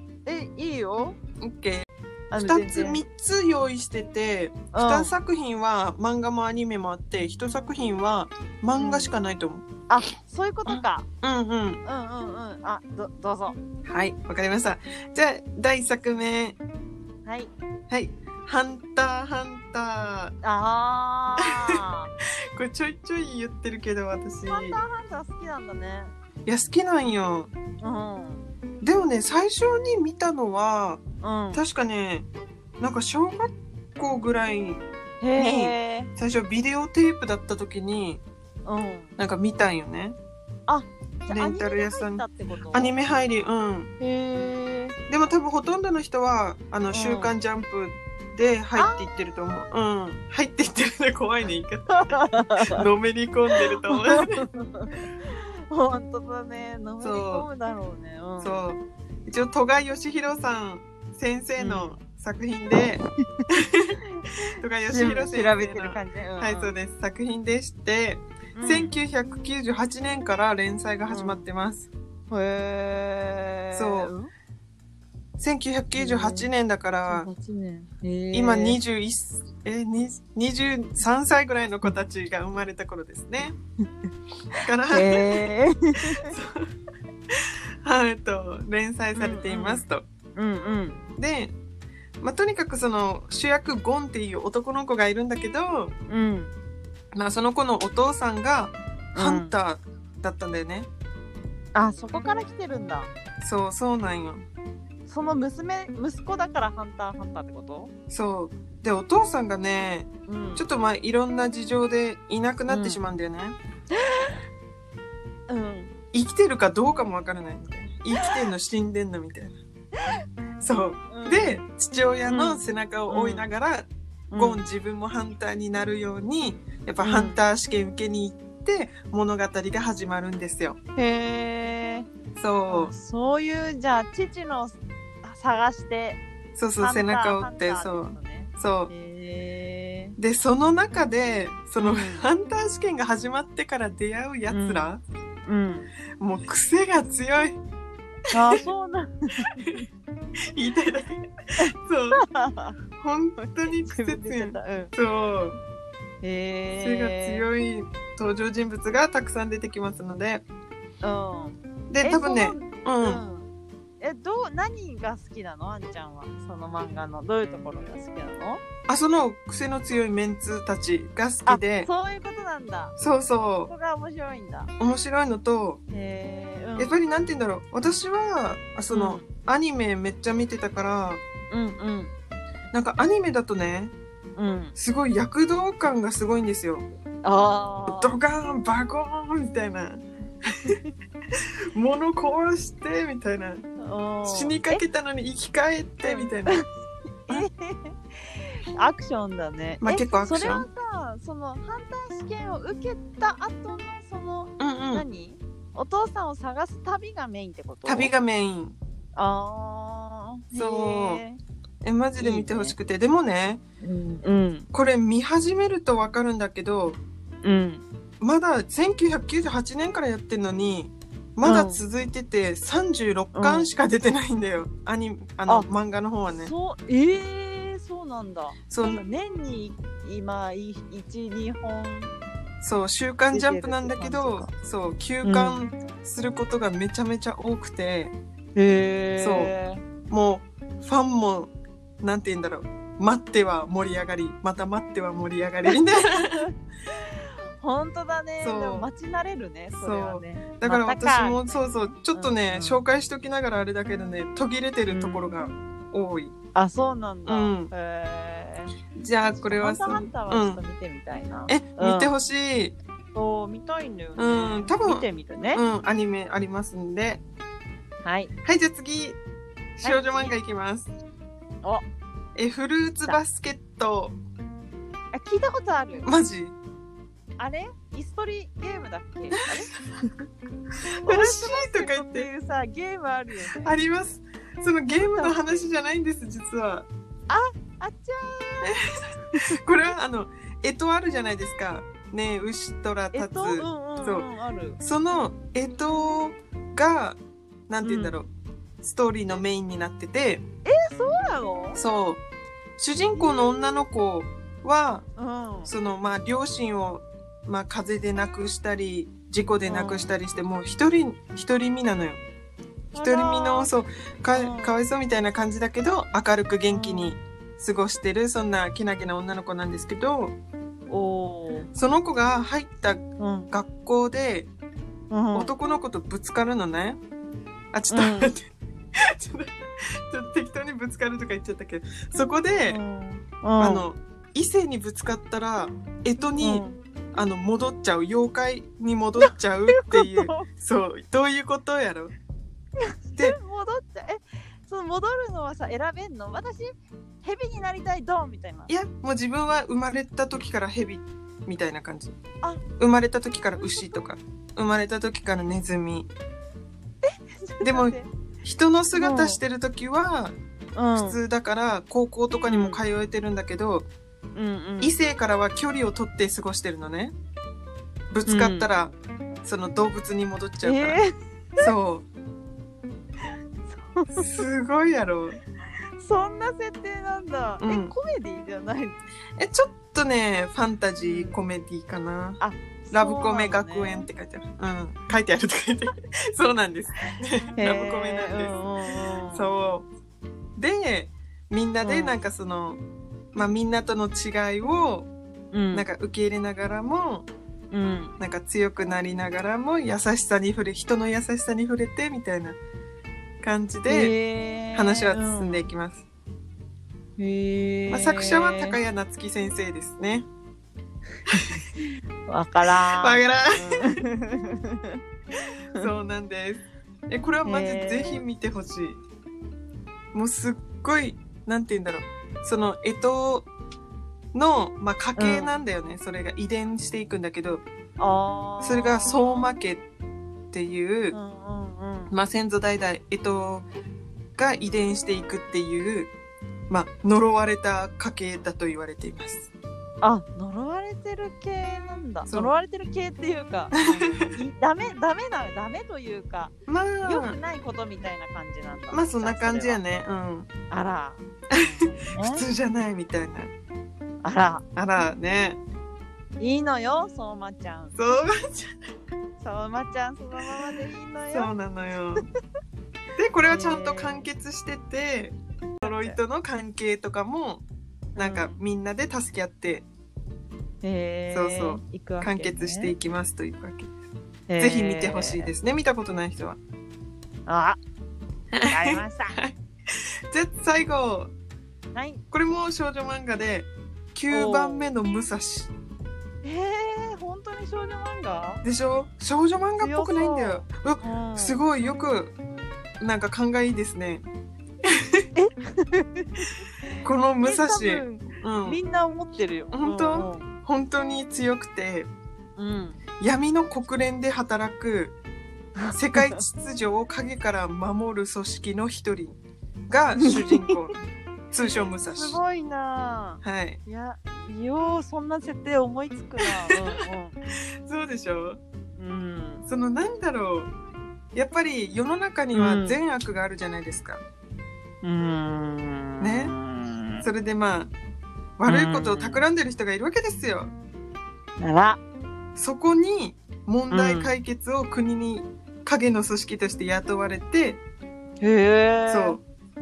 え、いいよ。 OK2 あのつ3つ用意してて2。作品は漫画もアニメもあって1作品は漫画しかないと思う、全然うんあ、そういうことか。うん、うんうんうんうん。あ、どどうぞ。はいわかりましたじゃあ第1作目はい。はい「ハンターハンタあ あ。ー」これちょいちょい言ってるけど私いハンターハンター好きなんだね。や好きなんようん。でもね最初に見たのはうん。確かねなんか小学校ぐらいへえ。最初ビデオテープだった時にうん。なんか見たんよねじゃあレンタル屋さんアニメが入ったってことアニメ入りうんへえ。でも多分ほとんどの人は「あうのん週刊ジャンプ」で入っていってると思ううん入っていってるね怖いね言い方 のめり込んでると思う本当だね。のめり込むだろうね。う ん。そう一応戸賀義弘さん先生の作品で、 戸賀義全部弘先生調のべてる感じ。はいそうでで。す作品でして、うん1998年から連載が始まってます、へえ。そう。1998年だから、 18年。へー今。21えに23歳ぐらいの子たちが生まれた頃です ねから、へえ。はいと連載されていますと、うんうん。で、まあ、とにかくその主役ゴンっていう男の子がいるんだけど、うん。まあ、その子のお父さんがハンターだったんだよね、あ、そこから来てるんだ。そうそうなんよその娘息子だからハンターハンターってこと？そうでお父さんがねうんちょっとまあいろんな事情でいなくなってしまうんだよね、うん。生きてるかどうかもわからないみたいな生きてんの死んでんのみたいなそうで父親の背中を追いながら、うん、ゴン自分もハンターになるようにやっぱハンター試験受けに行って物語が始まるんですよへえ。そうあそういうじゃあ父のあ探してそうそう背中を追ってそうそうへえ。でその中でそのうんハンター試験が始まってから出会うやつら、うん。もう癖が強いあ、そうなん言いたいだけそう だ。本当に癖自分で強い言っちゃったうん。そう癖がへえ。強い登場人物がたくさん出てきますので強い。うん。でえ多分ねそううん、ん。えどう何が好きなのあんちゃんはその漫画のどういうところが好きなのあその癖の強いメンツたちが好あきでそういうことなんだそうそそこが面白いんだう面白いのとへえうんやっぱりなんて言うんだろう私はあその、うんアニメめっちゃ見てたからうんなんかアニメだとねうんうんすごい躍動感がすごいんですよあドガーンバゴーンみたい な物壊してみたいなあ死にかけたのに生き返ってみたいなアクションだね。まあえ結構アクションそれはさ、その反対試験を受けた後のその、うんうん何？お父さんを探す旅がメインってこと？旅。がメインああ。そうへえマジで見てほしくてでもねー。うんこれ見始めるとわかるんだけどうん。まだ1998年からやってるのにまだ続いてて36巻しか出てないんだよ、アニメあのあ漫画の方はねそうええそうなんだ。そなんかう年に今い一二本。そう「週刊ジャンプ」なんだけ出どてそう休刊することがめちゃめちゃ多くて、へーそう。もうファンもなんて言うんだろう待っては盛り上がりまた待っては盛り上がりみたいな本当だね。でそうも待ち慣れるね。それはね。だからまたか私もそうそうちょっとね、うん紹介しときながらあれだけどね途切れてるところが多い、あ、そうなんだ。うんへえ。じゃあこれはハンターハンターうはちょっんと見てみたいな。え、うん見てほしい。そう見たいんだよね。うん多分見てみるね。うん、アニメありますんで。はい。はい、じゃあ次、少女漫画いきます。お、あえ、フルーツバスケット。聞いたことある。マジあれ？イストリゲームだっ け？あれ？嬉しいとか言っってて。いうさゲームあるよね。あります。そのゲームの話じゃないんです、実は。あっちこれはあの、えとあるじゃないですか。ねえ、うしとらゃー。えたっつと、う。んうんそううんある。そのえとが、なんて言うんだろう。ストーリーのメインになってて、そうなの？そう。主人公の女の子は、うん。そのまあ両親を、まあ、風邪で亡くしたり事故で亡くしたりして、もう一人一人身なのよ一人身のそううかんかわいそうみたいな感じだけど明るく元気に過ごしてるそんなけなげな女の子なんですけどおーその子が入ったうん学校でうん。男の子とぶつかるのね、あちょっとうん待って ちょっとちょっと適当にぶつかるとか言っちゃったけどそこで、うん。あの異性にぶつかったら干支うんに、あの戻っちゃう妖怪に戻っちゃうってい う戻そうどういうことやろでっちゃ え。その戻るのはさ選べんの？私蛇になりたいドンみたいな。いやもう自分は生まれた時から蛇みたいな感じあ生まれた時から牛とか生まれた時からネズミでもちょっと待って人の姿してる時はうん普通だから高校とかにも通えてるんだけど、うんうん異性からは距離を取って過ごしてるのねぶつかったら、その動物に戻っちゃうから、えそうすごいやろーそんな設定なんだ、うんえコメディじゃないえちょっとねファンタジーコメディかなあラブコメ学園っって書いてあるうん書いてあるって書いてある そうなんですラブコメなんです、んうそうでみんなでうんなんかその、まあみんなとの違いをうんなんか受け入れながらも、うんなんか強くなりながらも優しさに触れ人の優しさに触れてみたいな感じでで話は進んでいきます、まあ、作者は高谷夏樹先生ですねわからんわからんう んそうなんです。え、これはマジへーぜひ見てほしい。もうすっごい、なんて言うんだろう。その、えとの、まあ、家系なんだよね。それが遺伝していくんだけど、あー それが相馬家っていうう、んうんうんまあ、先祖代々、えとが遺伝していくっていう、まあ、呪われた家系だと言われています。あ呪われてる系なんだそう呪われてる系っていうかいダメダメなダメというかま良くあ、ないことみたいな感じなんだまあ、そんな感じやねね。うん。あら 普通じゃないみたいな。あら、あら、ね。いいのよ、相馬ちゃん。そう。相馬ちゃん、そのままでいいのそよ。うなのよ。でこれはちゃんと完結しててトロイとの関係とかもなんかみんなで助け合ってえそうそう行くわけ完ね結していきますというわけ、えーぜひ見てほしいですね見たことない人はあわかりました じゃあ最後はいこれも少女漫画で9番目の武蔵えー、本当に少女漫画、でしょ少女漫画っぽくないんだようわうんすごいよくなんか考えいいですね この武蔵多、分うん、みんな思ってるよ本当本当に強くてうんうん闇の国連で働く世界秩序を影から守る組織の一人が主人公通称武蔵すごいなはいいやようそんな設定思いつくなそうでしょうんうん、そのなんだろうやっぱり世の中には善悪があるじゃないですか、うん、ねそれでまあ悪いことを企んでる人がいるわけですよ、ならそこに問題解決を国に影の組織として雇われて、へえそう